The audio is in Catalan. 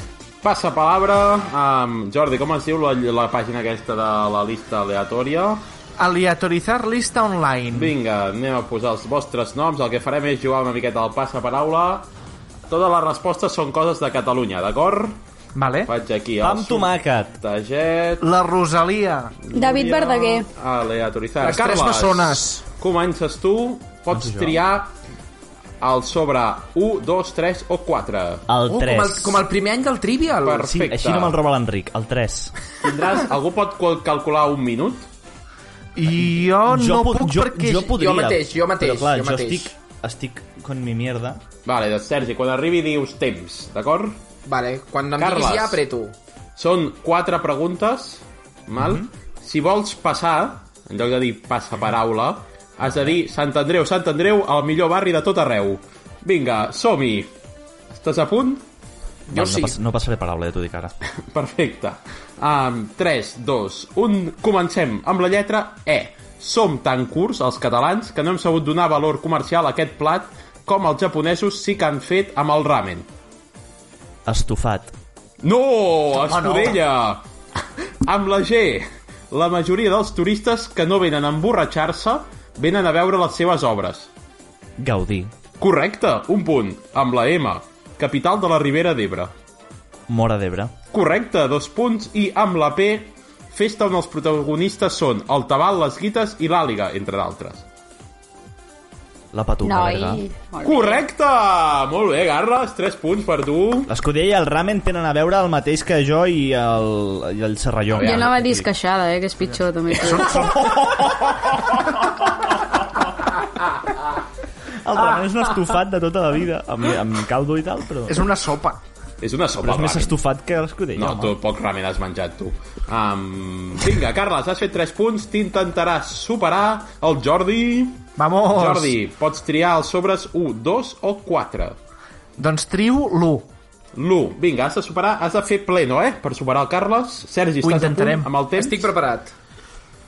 Passa palabra. Um, Jordi, com es diu la, la pàgina aquesta de la lista aleatòria? Aleatorizar lista online. Vinga, anem a posar els vostres noms. El que farem és jugar una miqueta al passaparaula. Totes les respostes són coses de Catalunya, d'acord? Vale. Faig aquí Pa amb el tomàquet. Taget, La Rosalia. David Verdaguer. aleatoritzar. Les tres Doncs bessones. Comences tu, pots triar el sobre 1, 2, 3 o 4. El Oh, 3. com, el, com el primer any del Trivial. Per- Sí, Perfecte. així no me'l roba l'Enric. El 3. Tindràs... Algú pot qual- calcular un minut? I jo, no puc, jo, perquè... jo podria. jo mateix, jo mateix, Però clar, jo mateix. estic, estic con mi mierda. Vale, doncs, Sergi, quan arribi dius temps, d'acord? Vale, quan em diguis Carles. ja, apreto. Són quatre preguntes, mal? Mhm. Si vols passar, en lloc de dir passa paraula, has de dir Sant Andreu, Sant Andreu, el millor barri de tot arreu. Vinga, som-hi! Estàs a punt? Jo Val, sí. no, pas, no passaré paraula, ja t'ho dic ara. Perfecte. Um, 3, 2, 1... Comencem amb la lletra E. Som tan curts, els catalans, que no hem sabut donar valor comercial a aquest plat com els japonesos sí que han fet amb el ramen. Estofat. No! Escudella! amb la G. La majoria dels turistes que no venen a emborratxar-se venen a veure les seves obres. Gaudí. Correcte, un punt. Amb la M. Capital de la Ribera d'Ebre. Mora d'Ebre. Correcte, dos punts. I amb la P, festa on els protagonistes són el tabal, les guites i l'àliga, entre d'altres. La Patumba, Berga. Noi. Molt bé. Correcte! Molt bé, Garles, tres punts per tu. L'escudella i el ramen tenen a veure el mateix que jo i el, i el serralló. Jo anava disqueixada, eh, que és pitjor, també. El ramen és un estofat de tota la vida, amb, amb caldo i tal, però... És una sopa. És una sopa, Però és més ramen. estofat que l'escudella, No, home. tu poc ramen has menjat, tu. Um, vinga, Carles, has fet tres punts, t'intentaràs superar el Jordi. Vamos! Jordi, pots triar els sobres 1, 2 o 4. Doncs trio l'1. L'1. Vinga, has de superar, has de fer pleno, eh? Per superar el Carles. Sergi, Ho estàs intentarem. a punt amb el temps? Estic preparat.